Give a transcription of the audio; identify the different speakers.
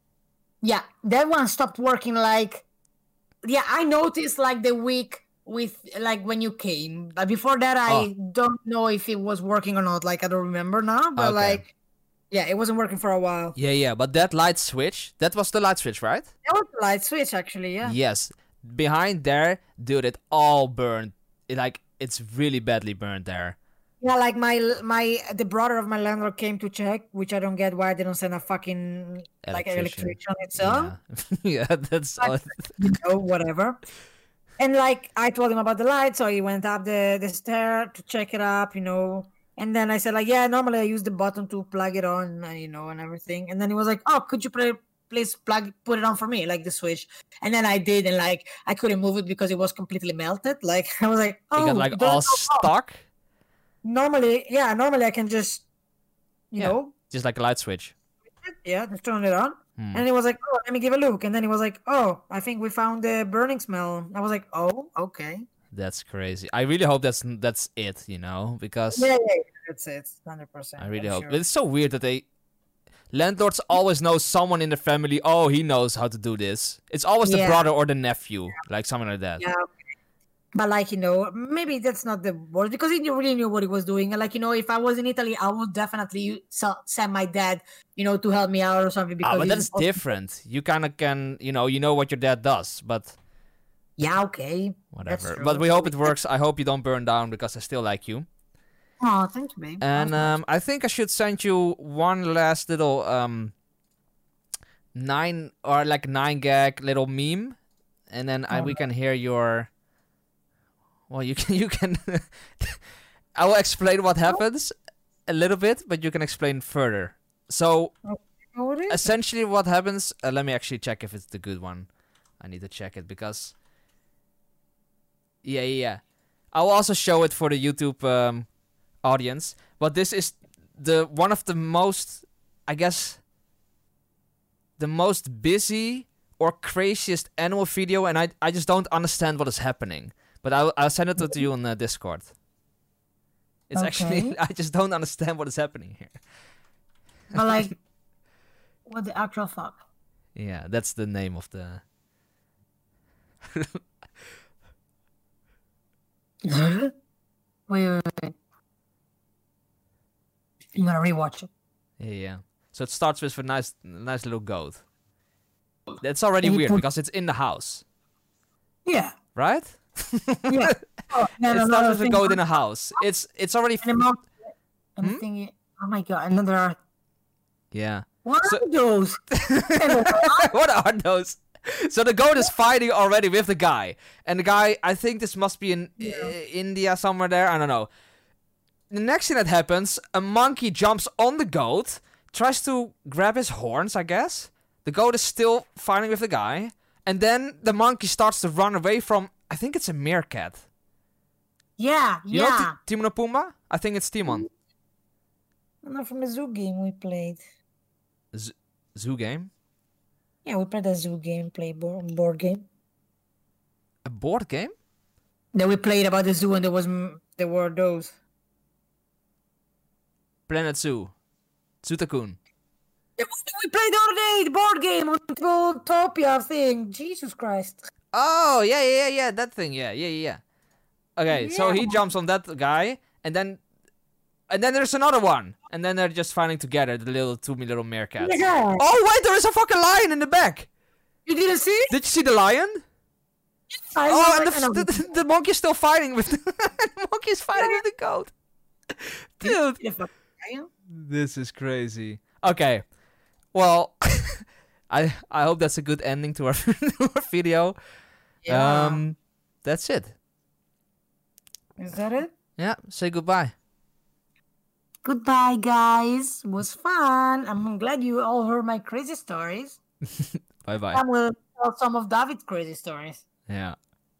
Speaker 1: Yeah, that one stopped working like yeah, I noticed like the week with like when you came. But before that
Speaker 2: Oh.
Speaker 1: I don't know if it was working or not. Like I don't remember now, but
Speaker 2: Okay.
Speaker 1: like yeah, it wasn't working for a while.
Speaker 2: Yeah, yeah, but that light switch, that was the light switch, right?
Speaker 1: That was a light switch actually, yeah.
Speaker 2: Yes. Behind there, dude, it all burned. It, like it's really badly burned there.
Speaker 1: Yeah, like my my the brother of my landlord came to check, which I don't get why they don't send a fucking like
Speaker 2: Electrician.
Speaker 1: electrician itself.
Speaker 2: yeah, yeah that's all.
Speaker 1: you
Speaker 2: Mm-hmm.
Speaker 1: know, whatever. And like I told him about the light, so he went up the, the stair to check it up, you know. And then I said, like, yeah, normally I use the button to plug it on, uh, you know, and everything. And then he was like, oh, could you play, please plug, put it on for me, like the switch. And then I did, and like I couldn't move it because it was completely melted. Like I was like,
Speaker 2: It
Speaker 1: oh,
Speaker 2: got
Speaker 1: you
Speaker 2: like
Speaker 1: don't
Speaker 2: all
Speaker 1: know how."
Speaker 2: stuck,
Speaker 1: Normally, yeah, normally I can just, you
Speaker 2: Yeah.
Speaker 1: know,
Speaker 2: just like a light switch.
Speaker 1: yeah, just turn it on.
Speaker 2: Hmm.
Speaker 1: And he was like, oh, let me give a look. And then he was like, oh, I think we found the burning smell. I was like, oh, okay.
Speaker 2: That's crazy. I really hope that's that's it, you know, because
Speaker 1: Yeah, yeah, yeah, that's it, hundred percent.
Speaker 2: I really hope. It's so weird that they landlords always know someone in the family. Oh, he knows how to do this. It's always the
Speaker 1: Yeah.
Speaker 2: brother or the nephew, like someone like that.
Speaker 1: Yeah. But like you know, maybe that's not the worst because he really knew what he was doing. And like you know, if I was in Italy, I would definitely se- send my dad, you know, to help me out or something. Because
Speaker 2: Ah, but
Speaker 1: he's
Speaker 2: that's
Speaker 1: also-
Speaker 2: different. You kind of can, you know, you know what your dad does, but
Speaker 1: Yeah, okay. That's
Speaker 2: whatever.
Speaker 1: true,
Speaker 2: But we
Speaker 1: that's
Speaker 2: hope it works. I hope you don't burn down because I still like you.
Speaker 1: Oh, thank you, babe.
Speaker 2: And um, I think I should send you one last little um nine or like nine gag little meme, and then I, we can hear your. Well, you can you can. I will explain what happens a little bit, but you can explain further. So uh,
Speaker 1: What is-
Speaker 2: essentially, what happens? Uh, let me actually check if it's the good one. I need to check it because. Yeah, yeah, yeah. I will also show it for the YouTube um, audience. But this is the one of the most, I guess, the most busy or craziest animal video, and I I just don't understand what is happening. But I'll I'll send it to, to you on uh, Discord. It's actually
Speaker 1: Okay.
Speaker 2: I just don't understand what is happening here.
Speaker 1: but like, what the actual fuck?
Speaker 2: Yeah, that's the name of the.
Speaker 1: wait, wait, wait. I'm gonna rewatch it.
Speaker 2: Yeah, yeah. So it starts with a nice, nice little goat. That's already
Speaker 1: And you
Speaker 2: weird
Speaker 1: put-
Speaker 2: because it's in the house,
Speaker 1: Yeah,
Speaker 2: right?
Speaker 1: yeah. Oh, no,
Speaker 2: it
Speaker 1: no,
Speaker 2: starts
Speaker 1: no,
Speaker 2: with a
Speaker 1: thing-
Speaker 2: goat in a house. It's it's already f-
Speaker 1: And I'm, out- I'm thinking, oh my god, and then there are
Speaker 2: yeah.
Speaker 1: what
Speaker 2: So-
Speaker 1: are those?
Speaker 2: what are those? So the goat is fighting already with the guy, and the guy. I think this must be in uh, India somewhere there. I don't know. The next thing that happens, a monkey jumps on the goat, tries to grab his horns. I guess the goat is still fighting with the guy, and then the monkey starts to run away from. I think it's a meerkat.
Speaker 1: yeah,
Speaker 2: You know
Speaker 1: yeah.
Speaker 2: Ti- Timon and Pumbaa? I think it's Timon.
Speaker 1: No, from the zoo game we played.
Speaker 2: Z- zoo game,
Speaker 1: Yeah, we played a zoo game, play board, board game.
Speaker 2: a board game.
Speaker 1: Then we played about the zoo, and there was m- there were those.
Speaker 2: Planet Zoo, Zootakun.
Speaker 1: The one that we played the other day, the board game on the Topia thing. Jesus Christ!
Speaker 2: Oh yeah, yeah, yeah, yeah, that thing. Yeah, yeah, yeah. yeah. Okay, so he jumps on that guy, and then, and then there's another one, and then they're just fighting together the little two me little meerkats.
Speaker 1: Yeah.
Speaker 2: Oh wait, there is a fucking lion in the back.
Speaker 1: You didn't see? it?
Speaker 2: Did you see the lion?
Speaker 1: I
Speaker 2: Oh,
Speaker 1: was
Speaker 2: and
Speaker 1: like, I know.
Speaker 2: the, the, the monkey's still fighting with the, the monkey's fighting with the goat. Dude,
Speaker 1: The fuck are you?
Speaker 2: this is crazy. Okay, well, I I hope that's a good ending to our, to our video.
Speaker 1: Yeah.
Speaker 2: Um, that's it.
Speaker 1: Is that it?
Speaker 2: Yeah, say goodbye.
Speaker 1: Goodbye, guys. It was fun. I'm glad you all heard my crazy stories.
Speaker 2: Bye bye.
Speaker 1: Um, I will tell some of David's crazy stories.
Speaker 2: Yeah.